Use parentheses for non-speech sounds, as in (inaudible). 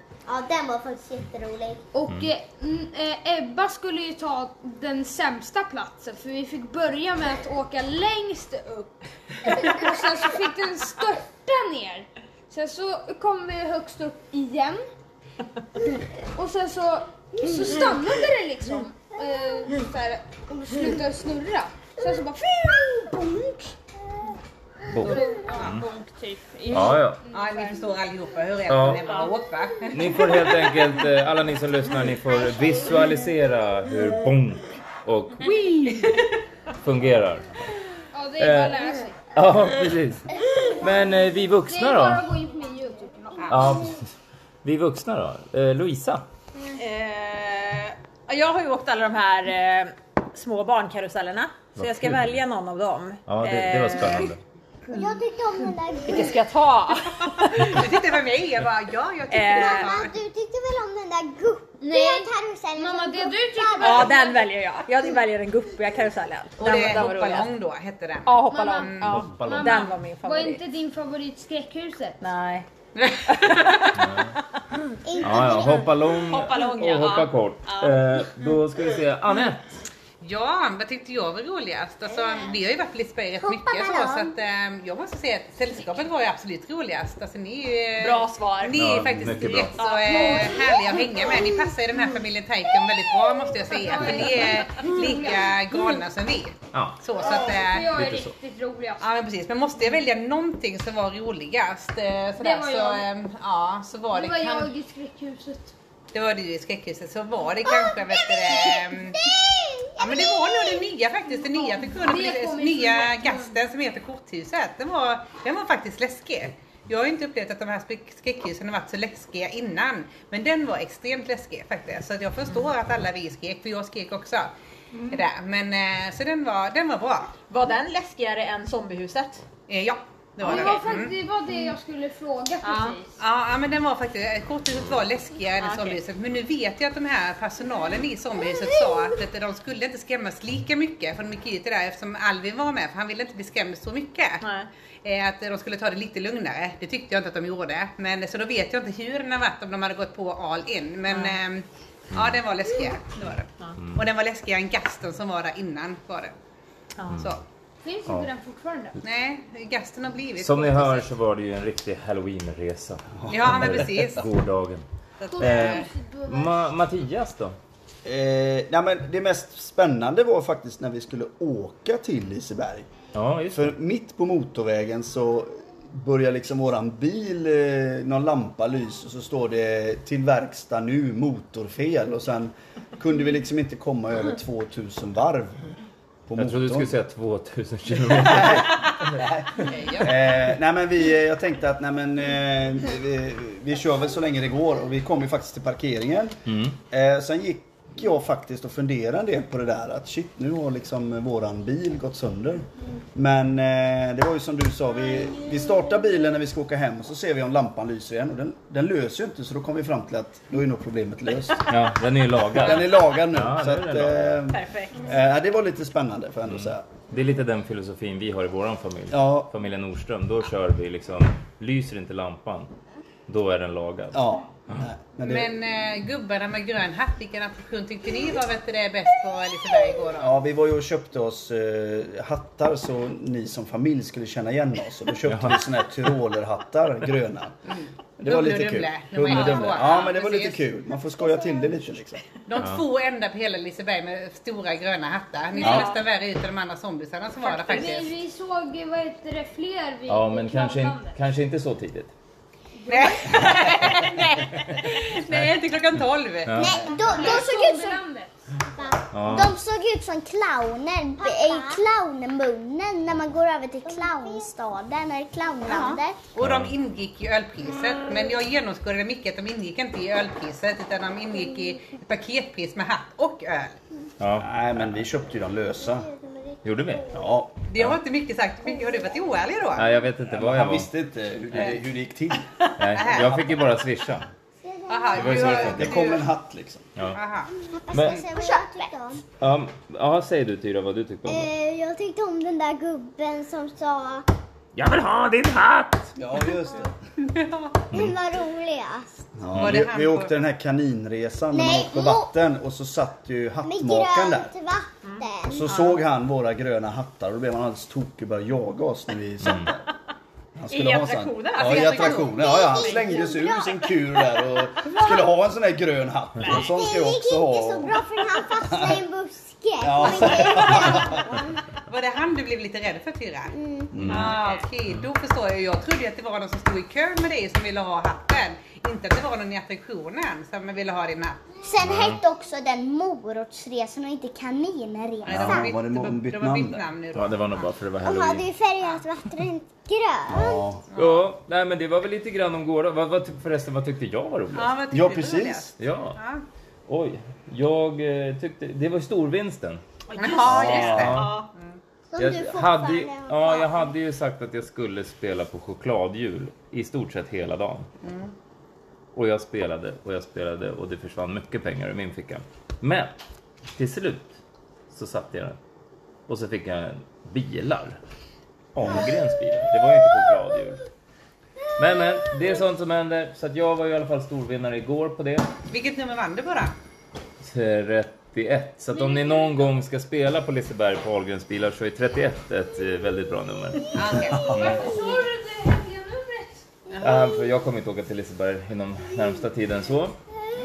ja, den var faktiskt jätterolig. Och Mm. eh, n- eh, Ebba skulle ju ta den sämsta platsen för vi fick börja med att åka längst upp och sen så fick den störta ner. Sen så kom vi högst upp igen. Och sen så, så stannade det liksom. Eh, så här, och slutade snurra. Sen så bara... Bonk! Bo. Mm. Ja, bonk typ. Ja, ja. Ja, ni förstår allihopa hur rätt Ja. man är på att (laughs) hoppa. Ni får helt enkelt, eh, alla ni som lyssnar, ni får visualisera hur bonk och (laughs) wii fungerar. Ja, det är bara att Eh, lära sig. Ja, precis. Men eh, vi Det är vuxna bara då? att gå in på min Youtube-kanal. Ja, precis. Vi vuxna då? Eh, Louisa? Eh, jag har ju åkt alla de här eh, små barnkarusellerna. Så Vad jag ska kul. välja någon av dem. Ja, det, det var Eh, spännande. Mm. Jag tyckte om den där Vilken Eh, ska jag ta? Du tittar på mig jag bara, ja, jag tycker Eh, Mamma, du tyckte väl om den där guppiga Nej. karusellen? Mamma, som det du guppar? tyckte var- ja, den väljer jag. Jag väljer den guppiga karusellen. Och den, det den är var roligast. hoppalong då, hette den. Ja, hoppalong. Mamma. Ja. Hoppalong. Mamma. Den var min Var favorit. inte din favorit Skräckhuset? Nej. Inte Ja, ja, hoppa lång Hoppa lång, och ja. hoppa kort. Eh, då ska vi se, Anette. Ja, vad tyckte jag var roligast? Alltså, Eh. vi har ju varit på Liseberg rätt Hoppa mycket så, ballong. så att, eh, jag måste säga att sällskapet var ju absolut roligast. Alltså, ni är ju... Bra svar. Ni är Ja, faktiskt mycket bra. rätt så eh, härliga att hänga med. Ni passar i den här familjen Taikon väldigt bra måste jag säga. För ni är lika galna som vi. Ja, Så, så att, För eh, jag är lite så. riktigt rolig alltså. Ja men precis, men måste jag välja någonting som var roligast? eh, Sådär, Det var så, jag. ehm, ja, så var det, Det var kan... jag i Skräckhuset. det var det ju i skräckhuset, så var det kanske vet du, ehm, Ja men det var nog det nya faktiskt, det nya förkunnandet, Det det kom ju nya från- gasten som heter korthuset. Den var, den var faktiskt läskig. Jag har ju inte upplevt att de här skräck- skräckhusen har varit så läskiga innan. Men den var extremt läskig faktiskt. Så att jag Mm. förstår att alla vi skrek, för jag skrek också. Där. Men, eh, så den var, den var bra. Var den läskigare än zombiehuset? Eh, Ja, det var Det den. var, Mm. faktiskt, det var det jag skulle fråga Ja, precis. ja, ja, men den var faktiskt, eh, korthuset var läskigare än Ah, okej. zombiehuset. Men nu vet jag att de här personalen i zombiehuset sa att vet du, de skulle inte skrämmas lika mycket för de gick ut det där eftersom Alvin var med för han ville inte bli skrämd så mycket. Nej. Eh, Att de skulle ta det lite lugnare. Det tyckte jag inte att de gjorde. Men, så då vet jag inte hur den har varit om de hade gått på all in. Men ehm, ja, den var läskig. Det var det. Och den var läskigare än gasten som var där innan. Var det. Så. Finns inte den fortfarande? Nej, gasten har blivit som ni korthuset. hör så var det ju en riktig halloweenresa. Ja, men precis. Gårdagen. Så att, eh, Eh, Ma- Mattias då? Eh, nej, men det mest spännande var faktiskt när vi skulle åka till Liseberg. Ja, just det. För mitt på motorvägen så börjar liksom våran bil, eh, någon lampa lyser och så står det till verkstad nu, motorfel och sen kunde vi liksom inte komma över 2000 varv på Jag trodde du skulle motorn. säga 2000 kilometer. Eh, nej men vi, eh, jag tänkte att nej men, eh, vi, vi kör väl så länge det går och vi kom ju faktiskt till parkeringen. Mm. Eh, sen gick jag faktiskt och funderade en del på det där att shit nu har liksom eh, våran bil gått sönder. Men eh, det var ju som du sa, vi, vi startar bilen när vi ska åka hem och så ser vi om lampan lyser igen och den, den löser ju inte så då kom vi fram till att då är nog problemet löst. Ja, den är ju Den lagad. är lagad nu. Ja, så nu att, är Mm. den eh, Perfekt. eh, det var lite spännande får jag ändå säga. Det är lite den filosofin vi har i våran familj. Ja. Familjen Nordström, då kör vi liksom, lyser inte lampan, då är den lagad. Ja. nej, men det- Men eh, gubbarna med grön hatt, vilken attraktion tyckte ni var vet du, det bäst på Liseberg igår då? Ja, vi var ju och köpte oss eh, hattar så ni som familj skulle känna igen oss. Och då köpte vi såna här (laughs) tyrolerhattar, gröna. Det var Humle och lite kul. Dumle, de Humle och här Dumle. två. Ja, men det var lite Precis. kul. Man får skoja till det lite liksom. De två enda på hela Liseberg med stora gröna hattar. Ni såg Ja. nästan värre ut än de andra zombiesarna som var där Vi, faktiskt. vi såg, vad heter det, fler vid Ja, men kanske, Kravlandet. kanske inte så tidigt. Nej, inte klockan 12. Nej, de, de såg ut som... Kravlandet. Ja. De såg ut som clowner i clownmunnen när man går över till clownstaden eller clownlandet. Och de ingick i ölpriset. Men jag genomskådade mycket att de ingick inte i ölpriset utan de ingick i ett paketpris med hatt och öl. ja. Nej, men vi köpte ju dem lösa. Gjorde vi? Ja. Det har inte mycket sagt. Mycket- Har du varit oärlig då? Nej, jag vet inte vad jag Han var. visste inte hur det, hur det gick till. Nej, jag fick ju bara swisha. Aha, var ju du så det har- Det kom en hatt liksom. Ja. Aha. Men, Ska jag säga vad jag tyckte om? ja, ja, säg du Tyra vad du tyckte om det. Eh, Jag tyckte om den där gubben som sa Jag vill ha din hatt! Ja, just det. Mm. hon var roligast. Ja, Var det vi, han vi på- åkte den här kaninresan när man Nej, åkte på mo- vatten och så satt ju Med hattmakaren där. grönt vatten. Så såg han våra gröna hattar och då blev han alldeles tokig och började jaga oss när vi satt där. Han I en sån- attraktionen, Ja, alltså, i jag attraktionen. Ja, ja, han slängdes ur sin kur där och skulle ha en sån här grön hatt. En sån ska Det gick jag också inte så ha. bra för han fastnade i en buske. Ja. Men (laughs) det- Var det han du blev lite rädd för Tyra? Mm. Ah, Okej, då förstår jag. Jag trodde att det var någon som stod i kö med dig som ville ha hatten. Inte att det var någon i attraktionen som ville ha din hatt. Sen hette också den morotsresan och inte Nej, kaninresan. Ja, de har var det någon bytt de har namn där? nu då. Ja, det var nog bara för det var De hade halloween. ju färgat vattnet grönt. Ja, Ja, nej men det var väl lite grann om gården. Vad, vad, ty- förresten, vad tyckte jag var roligast? Ja, vad tyckte ja du var precis. roligast? Ja, Ja. oj. Jag eh, tyckte, det var storvinsten. Jaha, just det. Ja. Som Jag du hade, fortfarande har ja, jag kvar. hade ju sagt att jag skulle spela på chokladhjul i stort sett hela dagen. Mm. Och jag spelade och jag spelade och det försvann mycket pengar ur min ficka. Men till slut så satte jag den. Och så fick jag bilar. Ahlgrens bilar. Det var ju inte chokladhjul. Men men, det är sånt som händer. Så att jag var i alla fall storvinnare igår på det. Vilket nummer vann du bara? 31. Så att om ni någon gång ska spela på Liseberg på Ahlgrens bilar så är 31 ett eh, väldigt bra nummer. Ja, okej. Varför sa du det hemliga numret? Ja, för jag kommer inte åka till Liseberg inom närmsta tiden så.